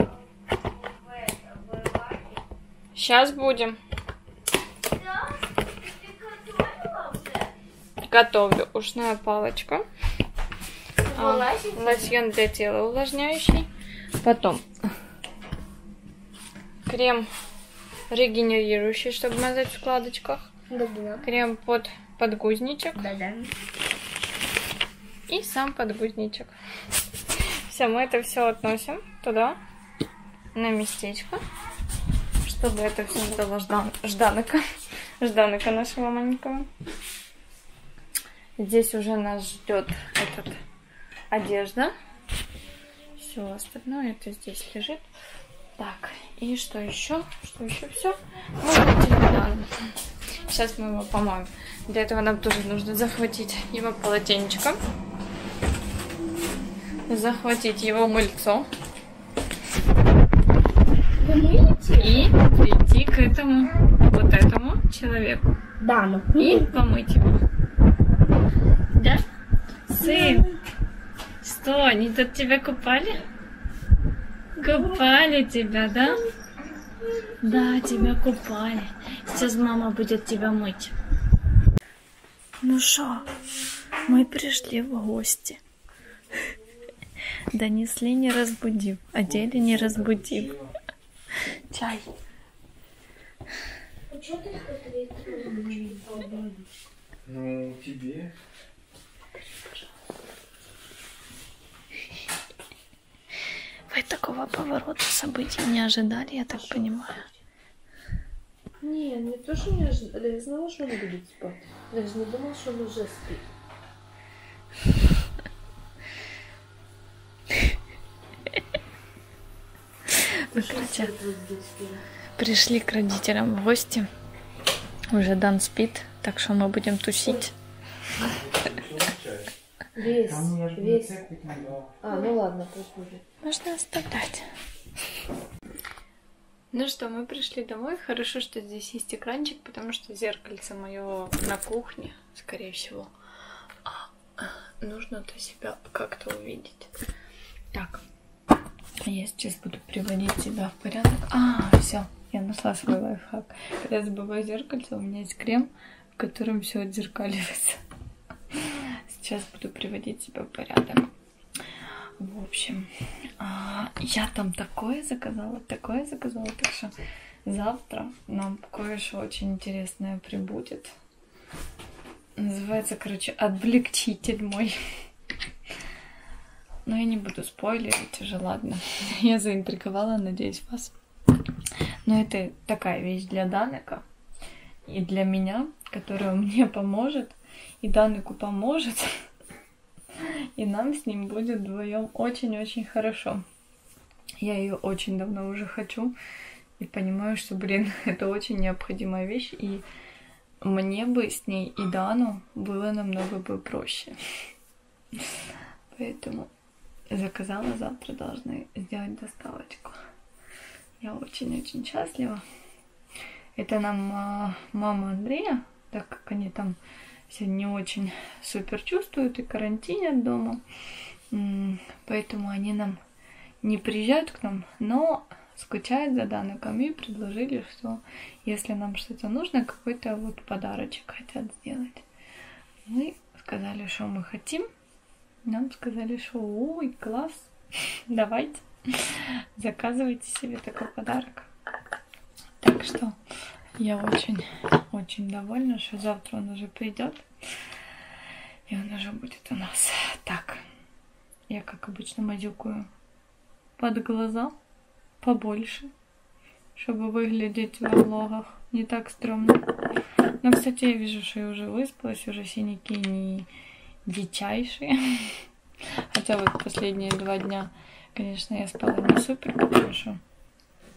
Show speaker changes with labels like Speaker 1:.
Speaker 1: Сейчас будем. Готовлю ушная палочка. А, лосьон для тела увлажняющий. Потом крем регенерирующий, чтобы мазать в складочках.
Speaker 2: Да-да.
Speaker 1: Крем под подгузничек.
Speaker 2: Да-да.
Speaker 1: И сам подгузничек. Все, мы это все относим туда, на местечко, чтобы это все сдало Ждан... Жданыка. Жданыка нашего маленького. Здесь уже нас ждет этот одежда. Все остальное это здесь лежит. Так, и что еще? Что еще? Все. Сейчас мы его помоем. Для этого нам тоже нужно захватить его полотенечко. Захватить его мыльцо. И прийти к этому, вот этому человеку.
Speaker 2: Да, ну.
Speaker 1: И помыть его. Да? Сын, что, они тут тебя купали? Купали тебя, да? Да, тебя купали. Сейчас мама будет тебя мыть. Ну что, мы пришли в гости. Донесли не разбудив, одели не разбудив. Чай.
Speaker 3: Ну, тебе.
Speaker 1: Вы такого поворота событий не ожидали, я так понимаю.
Speaker 4: Не, не то, что не ожидала. Я знала, что он будет спать. Я же не думала, что он уже спит.
Speaker 1: Вы, короче, пришли к родителям в гости. Уже Дан спит, так что мы будем тусить.
Speaker 4: Весь,
Speaker 3: Там я же
Speaker 4: весь. А, ну ладно, пусть будет.
Speaker 1: Можно оставлять. Ну что, мы пришли домой. Хорошо, что здесь есть экранчик, потому что зеркальце мое на кухне, скорее всего. А, нужно-то себя как-то увидеть. Так, я сейчас буду приводить себя в порядок. А, все, я нашла свой лайфхак. Когда я забываю зеркальце, у меня есть крем, в котором все отзеркаливается. Сейчас буду приводить себя в порядок. В общем, а, я там такое заказала, такое заказала, так что завтра нам кое-что очень интересное прибудет. Называется, короче, отвлекчитель мой. Но я не буду спойлерить уже, ладно. Я заинтриговала, надеюсь, вас. Но это такая вещь для Данека и для меня, которая мне поможет, и Данеку поможет. И нам с ним будет вдвоем очень-очень хорошо. Я ее очень давно уже хочу. И понимаю, что, блин, это очень необходимая вещь. И мне бы с ней и Дану было намного бы проще. Поэтому заказала, завтра должны сделать доставочку. Я очень-очень счастлива. Это нам а, мама Андрея, так как они там сегодня не очень супер чувствуют и карантинят дома. Поэтому они нам не приезжают к нам, но скучают за Дануком и предложили, что если нам что-то нужно, какой-то вот подарочек хотят сделать. Мы сказали, что мы хотим. Нам сказали, что ой, класс, давайте, заказывайте себе такой подарок. Так что я очень, очень довольна, что завтра он уже придет. И он уже будет у нас. Так, я, как обычно, мазюкаю под глаза побольше, чтобы выглядеть во влогах не так стрёмно. Но, кстати, я вижу, что я уже выспалась, уже синяки не дичайшие. Хотя вот последние два дня, конечно, я спала не супер, ну,